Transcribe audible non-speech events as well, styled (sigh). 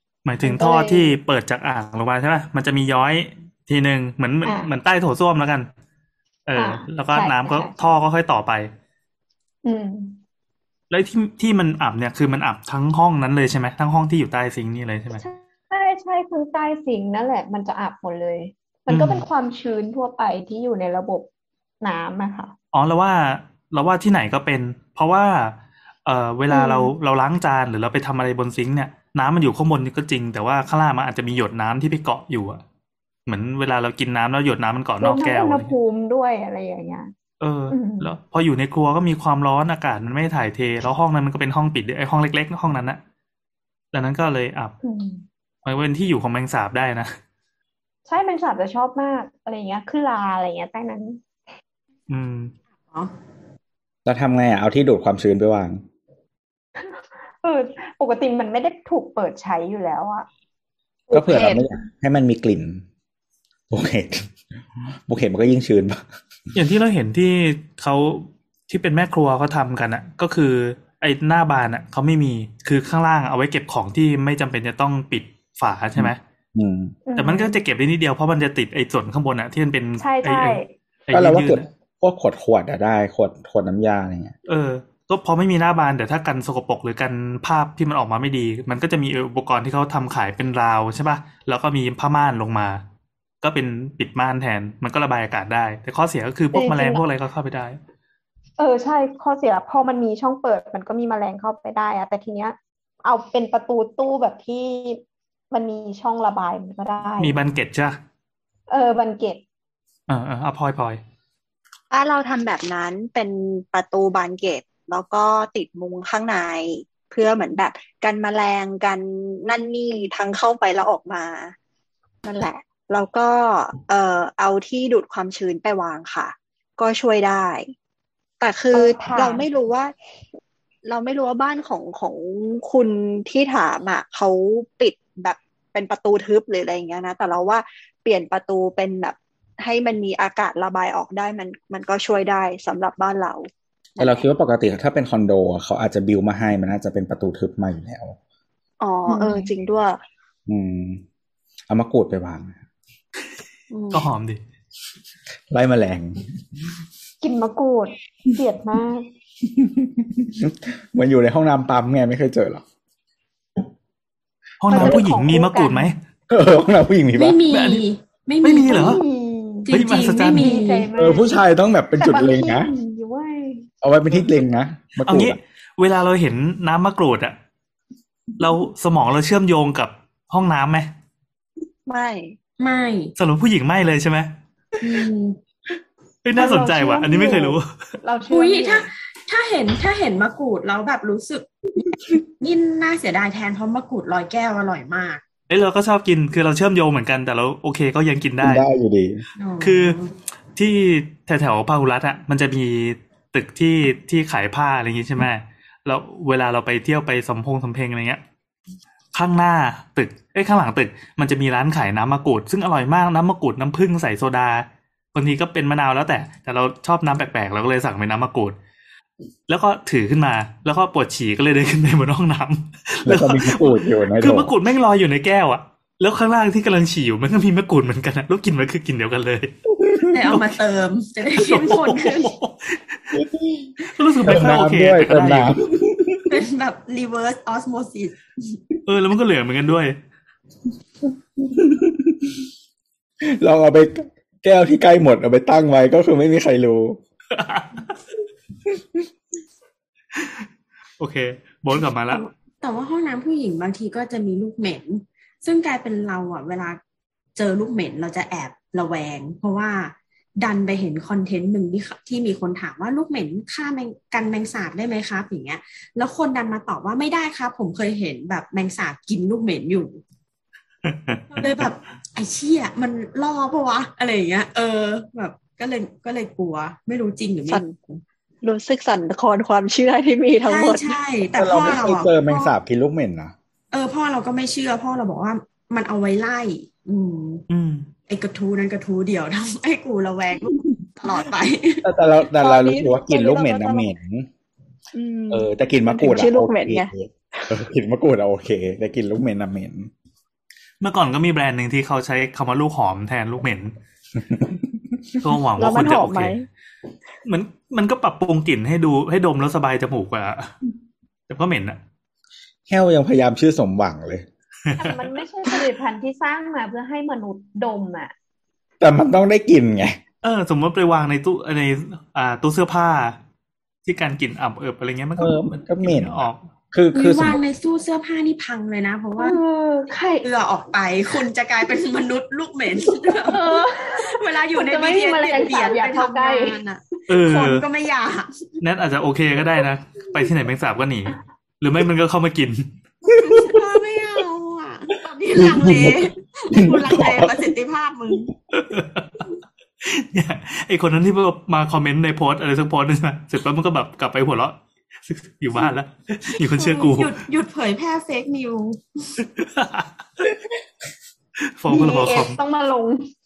หมายถึงท่อที่เปิดจากอ่างลงมาใช่ป่ะ มันจะมีย้อยทีหนึ่งเหมือนเหมือน อ่า เหมือนใต้โถส้วมแล้วกัน เออ อ่า แล้วก็ ใช่ น้ำก็ ใช่ ท่อก็ค่อยต่อไป อืม แล้วที่ที่มันอับเนี่ยคือมันอับทั้งห้องนั้นเลยใช่ไหมทั้งห้องที่อยู่ใต้ซิงค์นี่เลยใช่ไหม ใช่ใช่คือใต้สิงห์นั่นแหละ มันจะอับหมดเลย มันก็ อืม เป็นความชื้นทั่วไปที่อยู่ในระบบน้ำอะค่ะ อ๋อแล้วว่าเราว่าที่ไหนก็เป็น เพราะว่า เออเวลา อืม เราเราล้างจานหรือเราไปทำอะไรบนซิงค์เนี่ยน้ำมันอยู่ข้างบนก็จริง แต่ว่าข้างล่างมันอาจจะมีหยดน้ำที่ไปเกาะอยู่อะเหมือนเวลาเรากินน้ำแล้วหยดน้ำมันเกาะ ร น ว อกมทั้ง แก้ว อุณ อะไร ห เงี้ย ภูมิด้วยอะไรอย่างเงี้ย เอออ ม แล้วพออยู่ในครัวก็มีความร้อนอากาศมันไม่ถ่ายเท แล้วห้องนั้นมันก็เป็นห้องปิดไอห้องเล็กๆห้องนั้นนะดังนั้นก็เลยอับ อืม มันเป็นที่อยู่ของแมงสาบได้นะ ใช่แมงสาบจะชอบมากอะไรอย่างเงี้ยคือลาอะไรอย่างเงี้ยใต้นั้น อืม อ๋อ เราทำไงอ่ะเอาที่ดูดความชื้นไปวาง เออปกติมันไม่ได้ถูกเปิดใช้อยู่แล้วอะ ก็เผื่อเราไม่อยากให้มันมีกลิ่นบุกเห็ด (laughs) บุกเห็ดมันก็ยิ่งชื้นปะ อย่างที่เราเห็นที่เขาที่เป็นแม่ครัวเขาทำกันอะก็คือ ไอ้หน้าบานอะเขาไม่มีคือข้างล่างเอาไว้เก็บของที่ไม่จำเป็นจะต้องปิดฝาใช่ไหม อืม แต่มันก็จะเก็บได้นิดเดียวเพราะมันจะติดไอ้ส่วนข้างบนอะที่มันเป็น ใช่ ไอ้ ใช่ ไอ้ไอ้ ก็เราว่า ยื เกิ ด ด ๆอะ พวกขวดขวดๆอะได้ขวดขวดน้ำยาอะไรเงี้ย เออ ก็พอไม่มีหน้าบานแต่ถ้ากันสกปรกหรือกันภาพที่มันออกมาไม่ดี มันก็จะมีอุปกรณ์ที่เขาทำขายเป็นราวใช่ป่ะแล้วก็มีผ้าม่านลงมา ก็เป็นปิดม่านแทนมันก็ระบายอากาศได้ แต่ข้อเสียก็คือพวกแมลงพวกอะไรก็เข้าไปได้ เออใช่ข้อเสียพอมันมีช่องเปิดมันก็มีแมลงเข้าไปได้อะแต่ทีเนี้ย เอาเป็นประตูตู้แบบที่มันมีช่องระบายมันก็ได้ มีบันเก็ตใช่ปะ เออบันเก็ต เออเออเอาพลอยพลอย บ้านเราทำแบบนั้นเป็นประตูบานเกต แล้วก็ติดมุงข้างใน เพื่อเหมือนแบบกันแมลงกันนั่นนี่ทั้งเข้าไปแล้วออกมา นั่นแหละ แล้วก็เอ่อเอาที่ดูดความชื้นไปวางค่ะ ก็ช่วยได้ แต่คือเราไม่รู้ว่า เราไม่รู้ว่าบ้านของของคุณที่ถามอ่ะเขาปิดแบบเป็นประตูทึบหรืออะไรอย่างเงี้ยนะ แต่เราว่าเปลี่ยนประตูเป็นแบบ ให้มันมีอากาศระบายออกได้มัน มันก็ช่วยได้สำหรับบ้านเรา แต่เราคิดว่าปกติถ้าเป็นคอนโดอะเขาอาจจะบิวมาให้มันน่าจะเป็นประตูทึบมาอยู่แล้ว อ๋อเออจริงด้วย อืม เอามากรูดไปวาง อืม ก็หอมดิ ไล่แมลง กินมะกรูดเกลียดมาก มันอยู่ในห้องน้ำปั๊มไงไม่เคยเจอหรอก (laughs) ห้องน้ำผู้หญิงมีมะกรูดไหม เออห้องน้ำผู้หญิงมีปะ ไม่มี แบบอันนี้ ไม่ ไม่มีเหรอ อืม จริง เฮ้ยมหัศ ๆ จร ไม่ รย์ มี ดีใจมาก เออผู้ชายต้องแบบเป็นจุดเลงนะ แต่บางที่มีเว้ย เอาไว้เป็นที่เลงนะมะก เอา รูด งี้ อะ เวลาเราเห็นน้ำมะกรูดอะเราสมองเราเชื่อมโยงกับห้องน้ำไหม ไม่ ไม่ สำหรับผู้หญิงไม่เลยใช่ไหม อืม เอ้ยน่าสนใจว่ะ อันนี้ไม่เคยรู้ เราเชื่ อุ้ย อยู่ ถ้าถ้าเห็นถ้าเห็นมะกรูดแล้วแบบรู้สึก นี่น่าเสียดายแทนเพราะมะกรูดลอยแก้วอร่อยมาก เอ้ยเราก็ชอบกินคือเราเชื่อมโยงเหมือนกันแต่เราโอเคก็ยังกิน กิ ได้ นได้อยู่ดี คือที่แถวๆพาหุรัตน์อ่ะมันจะมีตึกที่ที่ขายผ้าอะไรอย่างงี้ใช่ไหมแล้วเวลาเราไปเที่ยวไปสำพงสำเพงอะไรเงี้ย ข้างหน้าตึกเอ้ยข้างหลังตึก มันจะมีร้านขายน้ำมะกรูด ซึ่งอร่อยมากน้ำมะกรูดน้ำผึ้งใส่โซดาบางทีก็เป็นมะนาวแล้วแต่ แต่เราชอบน้ำแปลกๆเราก็เลยสั่งเป็นน้ำมะกรูด แล้วก็ถือขึ้นมา แล้วก็ปวดฉี่ก็เลยเดินขึ้นไปบนห้องน้ำ แล้วก็มีมะกรูดอยู่ในโถ คือมะกรูดแม่งลอยอยู่ในแก้วอะแล้วข้างล่างที่กำลังฉี่อยู่มันก็มีมะกรูดเหมือนกันนะแล้วกลินมันคือกลินเดียวกันเลย แต่เอามาเติมจะได้เข้มข้ (laughs) นขึ้น ก็รู้สึกไม่ค่อยโอเค ด้วยเติแต่ก็ม ได้ น้ อยู่ เป็นแบบ reverse osmosis เออแล้วมันก็เหลืองเหมือนกันด้วย ำลองเอาไปแก้วที่ใกล้หมดเอาไปตั้งไว้ก็คือไม่มีใครรู้ โอเคโบนกลับมาละ แต่ว่าห้องน้ำผู้หญิงบางทีก็จะมีลูกเหม็น ซึ่งกลายเป็นเราอ่ะ เวลาเจอลูกเหม็นเราจะแอบระแวง เพราะว่าดันไปเห็นคอนเทนต์หนึ่งที่เขาที่มีคนถามว่าลูกเหม็นฆ่าแมงกันแมงสาบได้ไหมครับอย่างเงี้ย แล้วคนดันมาตอบว่าไม่ได้ครับ ผมเคยเห็นแบบแมงสาบกินลูกเหม็นอยู่ เลยแบบไอ้เชี่ยมันล่อปะวะอะไรอย่างเงี้ย เออ แบบก็เลยก็เลยกลัว ไม่รู้จริงหรือไม่ สั่นรู้สึกสั่นคลอนความเชื่อที่มีทั้ง ใช่ หมด ใช่แต่ แต่เรา พ่อ ไม่ เราอะเคยเจอแมงสาบกินลูกเหม็นนะ เออพ่อเราก็ไม่เชื่อพ่อเราบอกว่ามันเอาไว้ไล่ อืม อืม ไอ้กระทูนั้นกระทูเดียวทำให้กูระแวงตลอดไป (laughs) แต่แต่เราแต่เรา ตอนนี้ รู้สึกว่ากินลูกเหม็น ตอ นะ น เห นี้ ม็น ืม เออแต่กลินมะกรูด มันถึงชื่อลูกเหม็นไง โอคเออกินมะกรูดอะโอเค แต่กลินลูกเหม็นอะเหม็น เมื่อก่อนก็มีแบรนด์หนึ่งที่เขาใช้คำว่าลูกหอมแทนลูกเหม็นก็หวัง แล้ ว่าว ค มัน น ห จะ อ โอ ม เค ไหม มันมันก็ปรับปรุงกลิ่นให้ดูให้ดมแล้วสบายจมูกกว่าแต่ก็เหม็นอะ แห้วยังพยายามชื่อสมหวังเลย แต่มันไม่ใช่ผลิตภัณฑ์ที่สร้างมาเพื่อให้มนุษย์ดมอ่ะ แต่มันต้องได้กลิ่นไง เออ สมมติไปวางในตู้ในอ่าตู้เสื้อผ้า ที่การกลิ่นอับเอิบอะไรเงี้ยมันก็ เออมันก็เหม็น ออก คือคือสม วาม ง ติ ในสู้เสื้อผ้านี่พังเลยนะ เพราะ เอ ว่า อใคร เอือออกไป คุณจะกลายเป็นมนุษย์ลูกเหม็น (laughs) เออ เวลาอยู่ใน คุณจะไม่ บี มี เทียนแมลงเบียดไปสาบอยากเข้า ทำ ใกล้ งานอ่ะ เออ คนก็ไม่อยาก นั่นอาจจะโอเคก็ได้นะ ไปที่ไหนแมงสาบก็หนี หรือไม่มันก็เข้ามากิน (laughs) ไม่เอาอ่ะตอนนี้ลั (laughs) งเลคุณลังเลประสิทธิภาพมึง เนี่ยไอคนนั้นที่มาคอมเมนต์ในโพสต์อะไรสักโพสต์หนึงนะเสร็จแล้วมันก็แบบกลับไปหัวเราะ (laughs) อยู่บ้านแล้วมีคนเชื่ (laughs) อกู หยุดหยุดเผยแพร่เฟกนิวส์ ฟ้องพลพ เอ คอม สต้องมาล (laughs) ง